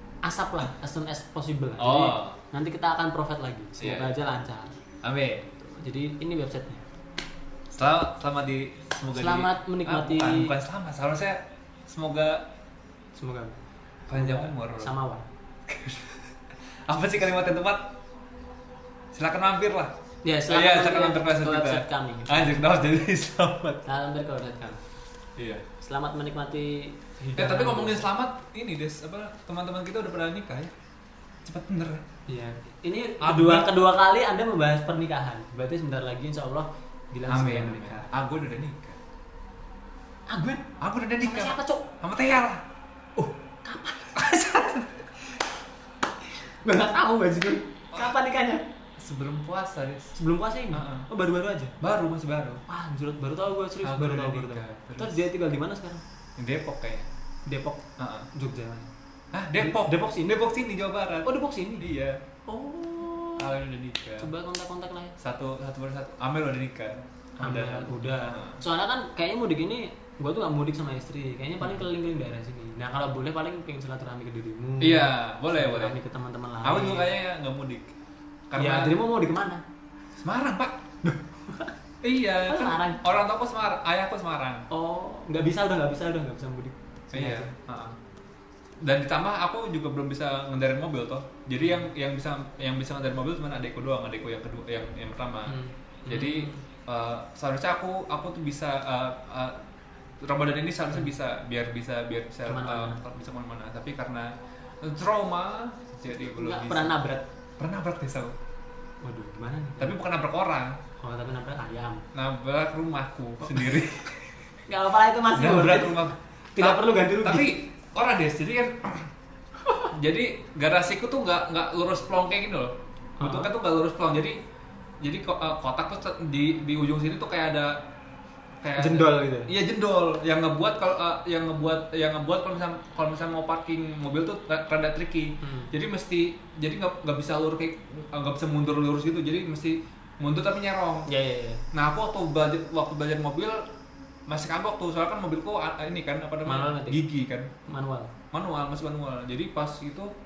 asap lah, as soon as possible. lah. Jadi, Oh. nanti kita akan profit lagi. Iya. Semoga aja lancar. Amin. Jadi ini websitenya. Selamat, selamat di semoga Selamat di, menikmati- Ah, bukan, bukan selamat, seharusnya semoga Semoga panjang umur. sama Wan. Apa sih kalimat yang tepat? Silakan mampir lah. Ya, Oh silakan iya, mampir silakan mampir ke ke website kita. website kami. Anjir, kenapa jadi selamat? Salam berkodekan. Iya. Selamat menikmati. Ya, hidangan. tapi ngomongin selamat, ini Des, apa teman-teman kita udah pada nikah ya? Cepat bener ya? Iya. Ini Amin. kedua kedua kali Anda membahas pernikahan. Berarti sebentar lagi Insya Allah Gilang Amin. segera amin. menikah. Ah, gue udah nikah. Ah, gue Aku udah sama nikah. siapa cok? Sama Tia lah. Gue nggak tahu bajigur. Kapan nikahnya? Sebelum puasa, Des. Sebelum puasa ini. Heeh. Oh baru-baru aja. Baru, masih baru. Wah, jurut baru tahu gue serius. Aku baru udah tahu baru nikah, tahu. terus. Terus dia tinggal di mana sekarang? Depok kayaknya. Depok, Heeh. Jogja. Ah, Depok. Depok sini. Depok sini Jawa Barat. Oh Depok sini. Iya. Oh. Amel udah nikah. Coba kontak-kontak lah ya. Satu satu per satu. Amel udah nikah. Udah, udah. Heeh. Soalnya kan kayaknya mudik ini gue tuh gak mudik sama istri, kayaknya paling Hmm. keliling-keliling daerah sini. Nah kalau boleh paling pengen silaturahmi ke dirimu. Iya, boleh, Silaturahmi boleh. ke teman-teman lain. Aku juga kayaknya nggak mudik. Ya, Karena dirimu mau di kemana? Semarang, Pak. iya, Oh, kan Semarang. orang tuaku Semarang, ayahku Semarang. Oh, nggak bisa udah nggak bisa udah nggak bisa mudik. Sini Iya. aja. heeh. Dan ditambah aku juga belum bisa ngendarin mobil toh. Jadi yang yang bisa yang bisa ngendarin mobil cuma adekku doang, adekku yang kedua yang yang pertama. Hmm. Jadi eh, seharusnya aku aku tuh bisa eh, eh, Ramadan ini seharusnya bisa biar bisa biar bisa Kemana-mana. eh, bisa kemana-mana. Tapi karena trauma jadi belum Nggak bisa. pernah nabrak. pernah nabrak desa. Waduh, gimana nih? Tapi bukan nabrak orang, oh, tapi nabrak ayam. nabrak rumahku sendiri. Gak apa-apa lah, itu masih nabrak worth it. rumah. Tidak Ta- perlu ganti rugi. Ah, Tapi orang deh, jadi kan jadi garasiku tuh nggak nggak lurus plong kayak gini loh. Bentuknya tuh nggak lurus plong. Jadi jadi ko- eh, kotak tuh se- di di ujung sini tuh kayak ada kayak ada- jendol gitu. Iya jendol yang ngebuat kalau eh, yang ngebuat yang ngebuat kalau misalnya kalau misalnya mau parking mobil tuh ra- rada tricky. Hmm. Jadi mesti jadi nggak nggak bisa lurus kayak nggak bisa mundur lurus gitu. Jadi mesti mundur tapi nyerong. Ya ya ya. Nah aku waktu belajar waktu belajar mobil masih kagok tuh soalnya kan mobilku a- ini kan apa Manual namanya nggak, Tik? gigi kan Manual. manual masih manual jadi pas itu